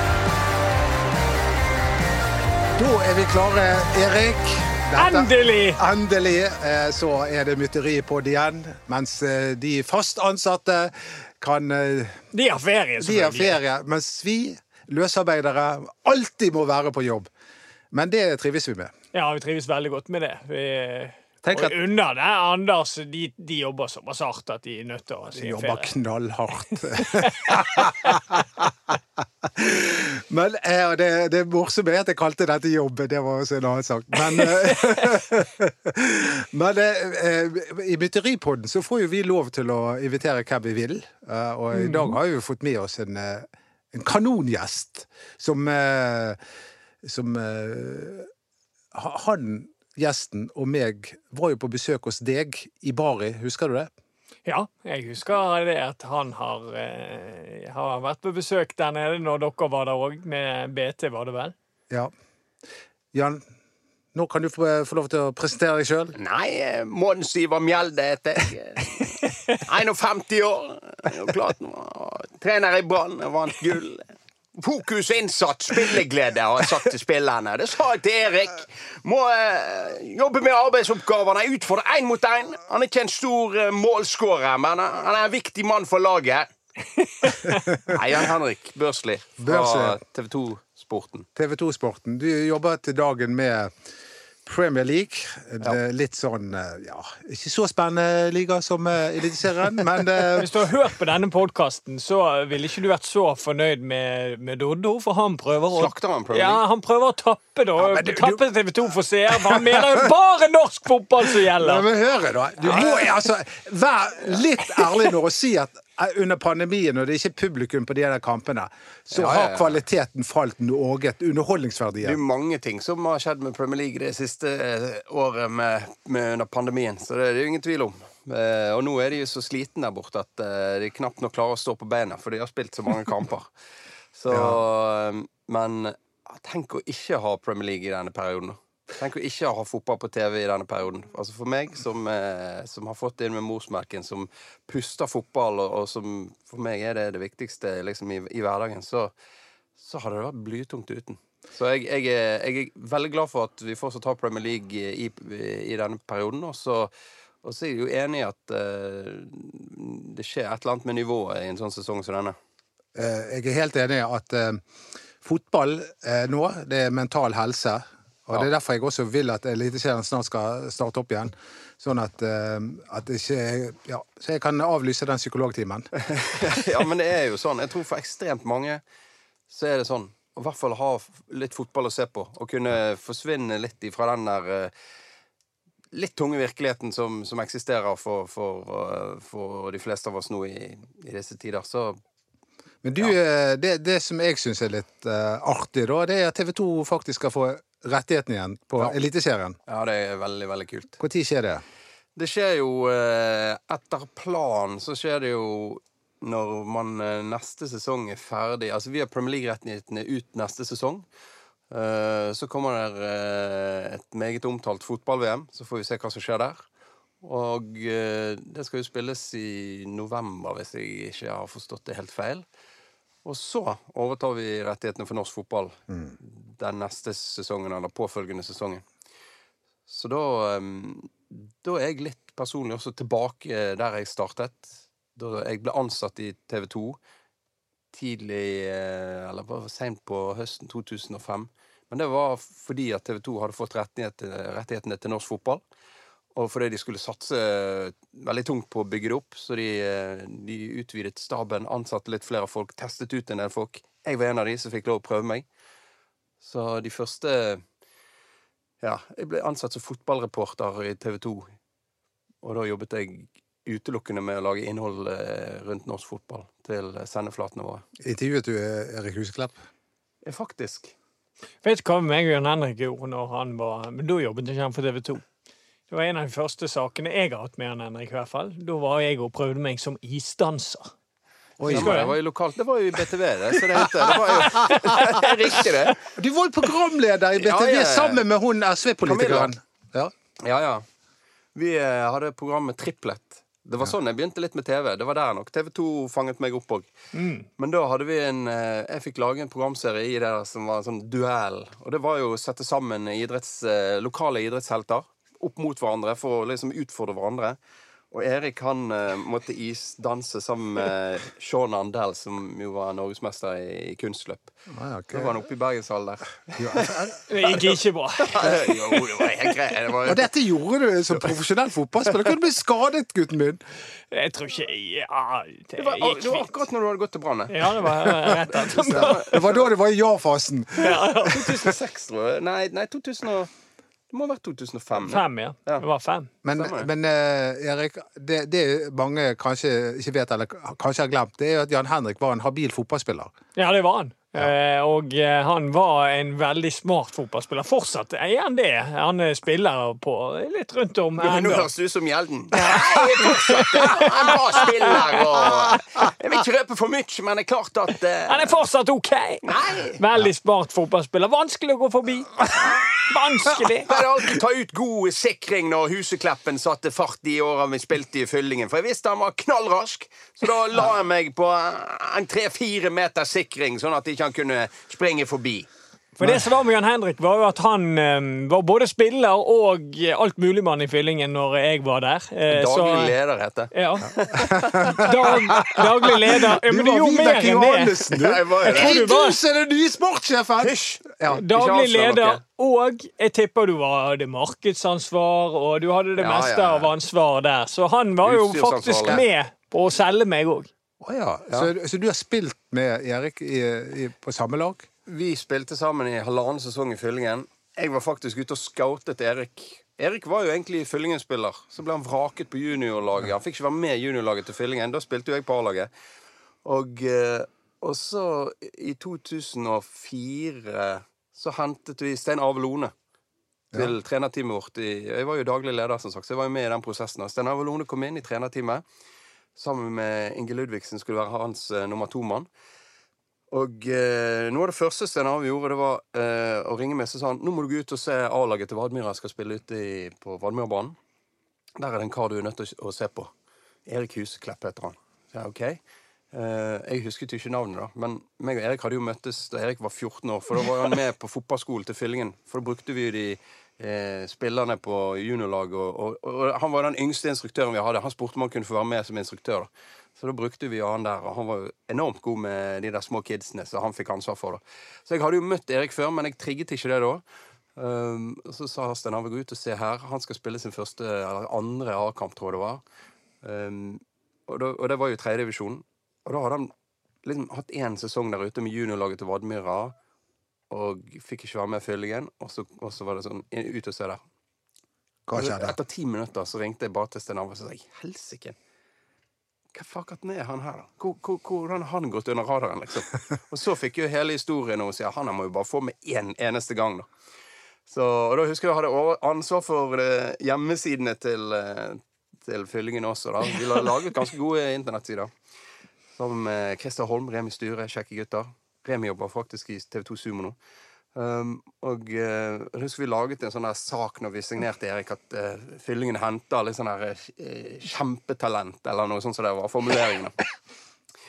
Da er vi klare, Erik. Dette- Endelig! Endelig eh, så er det mytteri på det igjen. Mens eh, de fast ansatte kan eh, De har ferie, De har ferie. Mens vi løsarbeidere alltid må være på jobb. Men det trives vi med. Ja, vi trives veldig godt med det. Vi, Tenk og at- under det, Anders, de, de jobber såpass hardt at de er nødt til å si ferie. De jobber knallhardt. Men eh, det, det morsomme er at jeg kalte dette jobb. Det var også en annen sak. Men, eh, men eh, i Mytteripodden så får jo vi lov til å invitere hvem vi vil. Eh, og i dag har vi jo fått med oss en, eh, en kanongjest som Som Han gjesten og meg var jo på besøk hos deg i Bari, husker du det? Ja, jeg husker det at han har, eh, har vært på besøk der nede når dere var der òg, med BT, var det vel? Ja. Jan, nå kan du få, få lov til å presentere deg sjøl. Nei, eh, Mons Ivar Mjelde heter jeg. Eh, 51 år. Klart nå. Trener i Brann, vant gull. Fokus, innsats, spilleglede, har jeg sagt til spillerne. Det sa jeg til Erik. Må eh, jobbe med arbeidsoppgavene, utfordre én mot én. Han er ikke en stor eh, målskårer, men han han er en viktig mann for laget. Nei, Jan Henrik Børsli fra Børsli. TV 2 Sporten. TV 2-sporten. Du jobber til dagen med Premier League. Det, litt sånn eh, ja, ikke så spennende liga som uh, Eliteserien, men eh, Hvis du har hørt på denne podkasten, så ville ikke du vært så fornøyd med, med Doddo, for han prøver å Slakter han Premier Ja, han prøver å tappe, da. Ja, du- tappe TV 2 for seere, for han mener jo bare norsk fotball som gjelder! gjelder! men hør da. Du må altså, være litt ærlig når og si at eh, under pandemien, når det ikke er publikum på de der kampene, så Ja, ja, har ja. kvaliteten falt noe. Det Underholdningsverdien. er mange ting som har skjedd med Premier League det siste eh, året med, med under pandemien, så det er det jo ingen tvil om. Eh, og nå er de jo så slitne der borte at eh, de knapt nok klarer å stå på beina, for de har spilt så mange kamper. Så, Men tenk å ikke ha Premier League i denne perioden. Tenk å ikke ha fotball på TV i denne perioden. Altså For meg, som, eh, som har fått det inn med morsmerken, som puster fotball, og, og som for meg er det det viktigste liksom, i, i hverdagen, så, så hadde det vært blytungt uten. Så jeg, jeg, er, jeg er veldig glad for at vi fortsatt har Premier League i, i denne perioden. Og så, og så er jeg jo enig i at eh, det skjer et eller annet med nivået i en sånn sesong som denne. Eh, Jeg er helt enig i at eh, fotball eh, nå, det er mental helse. Og Det er derfor jeg også vil at Eliteserien snart skal starte opp igjen. Sånn at, eh, at ikke Ja, så jeg kan avlyse den psykologtimen. ja, men det er jo sånn. Jeg tror for ekstremt mange så er det sånn. Å i hvert fall ha litt fotball å se på. Og kunne forsvinne litt ifra den der eh, litt tunge virkeligheten som, som eksisterer for, for, eh, for de fleste av oss nå i, i disse tider. Så Men du, ja. det, det som jeg syns er litt uh, artig, da, det er at TV 2 faktisk skal få rettighetene igjen på Ja. Eliteserien. ja, det er veldig, veldig kult. Når skjer det? Det skjer jo uh, Etter planen så skjer det jo når man uh, neste sesong er ferdig Altså, vi har Premier League-rettighetene ut neste sesong. Eh, så kommer det eh, et meget omtalt fotball-VM. Så får vi se hva som skjer der. Og eh, det skal jo spilles i november, hvis jeg ikke har forstått det helt feil. Og så overtar vi rettighetene for norsk fotball den neste sesongen, eller påfølgende sesongen. Så da, da er jeg litt personlig også tilbake der jeg startet. Da jeg ble ansatt i TV 2 tidlig eh, Eller bare seint på høsten 2005. Men det var fordi at TV 2 hadde fått rettighetene, rettighetene til norsk fotball. Og fordi de skulle satse veldig tungt på å bygge det opp, så de, eh, de utvidet staben, ansatte litt flere folk, testet ut en del folk. Jeg var en av de som fikk lov å prøve meg. Så de første Ja, jeg ble ansatt som fotballreporter i TV 2. Og da jobbet jeg utelukkende med å lage innhold eh, rundt norsk fotball til sendeflatene våre. Intervjuet du eh, Erik Huseklepp? Faktisk. Vet du hva meg og Jan Henrik gjorde når han var Men da jobbet ikke han for TV 2. Det var en av de første sakene jeg har hatt med han Henrik. i hvert fall. Da var jeg og prøvde meg som isdanser. Oi, Ja, men det var jo lokalt. Det var jo i BTV, det. Så det heter Det var jo det er riktig, det. Du var jo programleder i BTV Ja, ja, ja. sammen med hun SV-politikeren. Ja. Ja, ja. Vi eh, hadde programmet Triplet. Det var sånn jeg begynte litt med TV. Det var der nok. TV2 fanget meg opp òg. Men da hadde vi en eh, Jeg fikk lage en programserie i det der som var en sånn duell. Og det var jo å sette sammen idretts, eh, lokale idrettshelter opp mot hverandre for å liksom utfordre hverandre. Og Erik han uh, måtte isdanse sammen med Sean Andel, som jo var norgesmester i, i kunstløp. Ah, okay. Da var han oppe i Bergenshallen der. Det gikk ikke bra. jo, det var helt greit. Det var, Og dette gjorde du som profesjonell fotballspiller. Kunne du bli skadet, gutten min? Jeg tror ikke Ja, det det var, gikk det var akkurat når du hadde gått til brannet. Ja, det var rett etter. Det var da det var i ja-fasen. 2006, tror jeg. Nei, nei 2000 og, det må ha vært 2005. Fem, ja. Ja. Det var fem. Men, men uh, Erik, det, det mange kanskje ikke vet, eller kanskje har glemt, det er jo at Jan Henrik var en habil fotballspiller. Ja, det var han. Eh, og eh, han var en veldig smart fotballspiller. Fortsatt er han det. Han eh, spiller på litt rundt om Nå, nå høres du ut som Gjelden. Han en spiller. Og jeg vil ikke røpe for mye, men det er klart at uh... Han er fortsatt OK! Nei! Veldig smart fotballspiller. Vanskelig å gå forbi. Vanskelig. Jeg alltid ta ut god sikring når Husekleppen satte fart de åra vi spilte i Fyllingen. For jeg visste han var knallrask, så da la jeg meg på en tre-fire meter sikring, sånn at ikke han kunne springe forbi. For det som var med Jan Henrik, var jo at han um, var både spiller og altmuligmann i Fyllingen når jeg var der. Eh, Daglig så- leder, heter det. Ja. Dag, daglig leder. Ja, men du var mer. Johannessen, du. Jeg var Jeg tror du var er den nye sportssjefen? Hysj! Ja. daglig leder, noe. og jeg tipper du hadde markedsansvar, og du hadde det Ja, meste ja, ja. av ansvaret der. Så han var jo faktisk med på å selge meg òg. Å ja. Så, så du har spilt med Erik i, i, på samme lag? Vi spilte sammen i halvannen sesong i Fyllingen. Jeg var faktisk ute og scoutet Erik. Erik var jo egentlig Fyllingen-spiller. Så ble han vraket på juniorlaget. Han fikk ikke være med juniorlaget til Fyllingen. Da spilte jo jeg på A-laget. Og, eh, og så, i 2004, så hentet vi Stein Avelone til trenerteamet vårt. I, jeg var jo daglig leder, som sagt, så jeg var jo med i den prosessen. Stein Ave Lone kom inn i trenerteamet sammen med Inge Ludvigsen, skulle være hans eh, nummer to-mann. Og eh, noe av det første Sten Arve gjorde, det var eh, å ringe meg. Så sa han nå må du gå ut og se A-laget til Vadmyra skal spille ute i, på Vadmyrbanen. Der er det en kar du er nødt til å, å se på. Erik Huseklepp heter han. Jeg, ok. Eh, jeg husket ikke navnet, da. Men meg og Erik hadde jo møttes da Erik var 14 år. For da var han med på fotballskolen til Fyllingen. For da brukte vi jo de eh, spillerne på juniorlaget. Og, og, og han var den yngste instruktøren vi hadde. Han spurte om han kunne få være med som instruktør. Så da brukte vi han der, og han var enormt god med de der små kidsene, så han fikk ansvar for det. Så jeg hadde jo møtt Erik før, men jeg trigget ikke det da. Um, så sa Stein Arve gå ut og se her. Han skal spille sin første, eller andre A-kamp, tror jeg det var. Um, og, da, og det var jo tredjedivisjon. Og da hadde han liksom hatt én sesong der ute med juniorlaget til Vadmyra, og fikk ikke være med i fyllingen. Og så, og så var det sånn ut og se der. Hva skjedde? Etter ti minutter så ringte jeg bare til Sten Arve og sa helsike. Hva fakatten er han her, da? Hvor, hvor, hvordan har han gått under radaren, liksom? Og så fikk jo hele historien og sier han må jo bare få med én eneste gang, da. Så, og da husker jeg jeg hadde ansvar for uh, hjemmesidene til, uh, til Fyllingen også. da. Vi la- laget ganske gode internettsider. Sammen med Christer Holm, Remi Sture, kjekke gutter. Remi jobber faktisk i TV2 Sumo nå. Um, og uh, jeg husker vi laget en sånn der sak når vi signerte Erik, at uh, Fyllingen henta litt sånn her uh, kjempetalent, eller noe sånt som det var formuleringene.